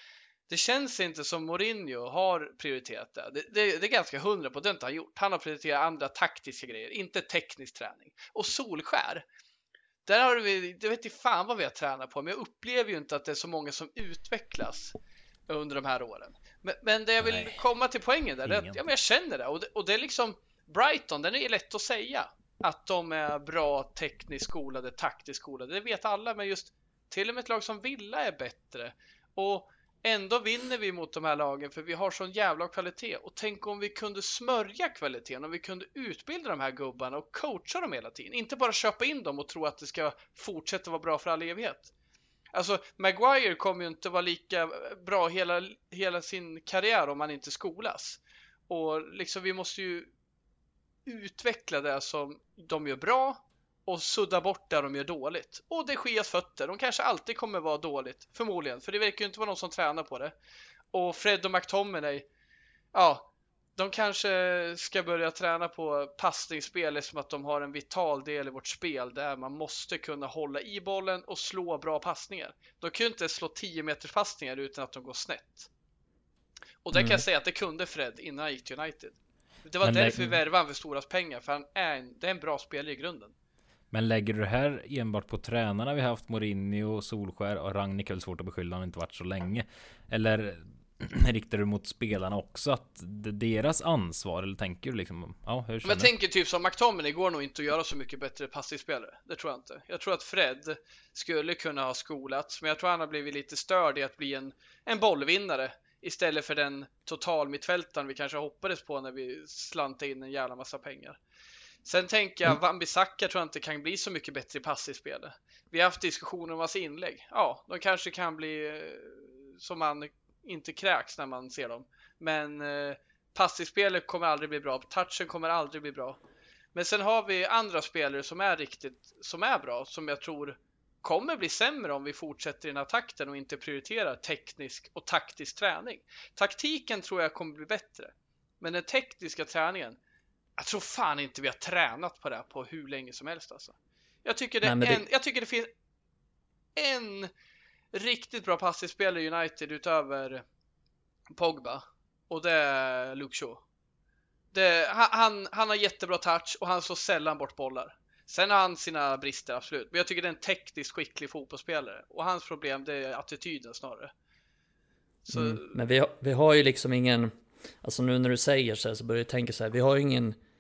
det känns inte som Mourinho har prioriterat det. Det, det, det är ganska hundra på det inte han gjort. Han har prioriterat andra taktiska grejer, inte teknisk träning. Och Solskär, där har vi, det vet inte fan vad vi har tränat på, men jag upplever ju inte att det är så många som utvecklas under de här åren. Men, men det jag vill Nej, komma till poängen där, det, ja, men jag känner det och, det och det är liksom Brighton, den är lätt att säga. att de är bra tekniskt skolade, taktiskt skolade. Det vet alla, men just till och med ett lag som Villa är bättre. Och ändå vinner vi mot de här lagen för vi har sån jävla kvalitet. Och tänk om vi kunde smörja kvaliteten, om vi kunde utbilda de här gubbarna och coacha dem hela tiden. Inte bara köpa in dem och tro att det ska fortsätta vara bra för all evighet. Alltså, Maguire kommer ju inte vara lika bra hela, hela sin karriär om han inte skolas. Och liksom, vi måste ju utveckla det som de gör bra och sudda bort det de gör dåligt. Och det sker fötter, de kanske alltid kommer vara dåligt, förmodligen, för det verkar ju inte vara någon som tränar på det. Och Fred och McTominay, ja, de kanske ska börja träna på passningsspel som att de har en vital del i vårt spel där man måste kunna hålla i bollen och slå bra passningar. De kan ju inte slå 10 meters passningar utan att de går snett. Och det mm. kan jag säga att det kunde Fred innan han gick till United. Det var Men därför vi värvade han för stora pengar, för han är en, det är en bra spelare i grunden. Men lägger du det här enbart på tränarna vi haft Mourinho, Solskär och Rangnick är väl svårt att beskylla, han inte varit så länge. Eller riktar du mot spelarna också att det är deras ansvar? Eller tänker du liksom, ja hur Men jag tänker typ som McTominay går nog inte att göra så mycket bättre passningsspelare. Det tror jag inte. Jag tror att Fred skulle kunna ha skolats, men jag tror han har blivit lite störd i att bli en, en bollvinnare istället för den total mittfältaren vi kanske hoppades på när vi slantade in en jävla massa pengar. Sen tänker jag, mm. Wan-Bissaka tror jag inte kan bli så mycket bättre i passivspelet. Vi har haft diskussioner om hans inlägg. Ja, de kanske kan bli eh, som man inte kräks när man ser dem. Men eh, passivspelet kommer aldrig bli bra. Touchen kommer aldrig bli bra. Men sen har vi andra spelare som är riktigt, som är bra, som jag tror kommer bli sämre om vi fortsätter i den här takten och inte prioriterar teknisk och taktisk träning. Taktiken tror jag kommer bli bättre. Men den tekniska träningen, jag tror fan inte vi har tränat på det på hur länge som helst alltså. Jag tycker det, Nej, en, det... jag tycker det finns en riktigt bra passningsspelare i United utöver Pogba och det är Luke Shaw. Det, han, han har jättebra touch och han slår sällan bort bollar. Sen har han sina brister, absolut. Men jag tycker det är en tekniskt skicklig fotbollsspelare. Och hans problem, det är attityden snarare. Så... Mm, men vi har, vi har ju liksom ingen... Alltså nu när du säger så här så börjar jag tänka så här. Vi har ju ingen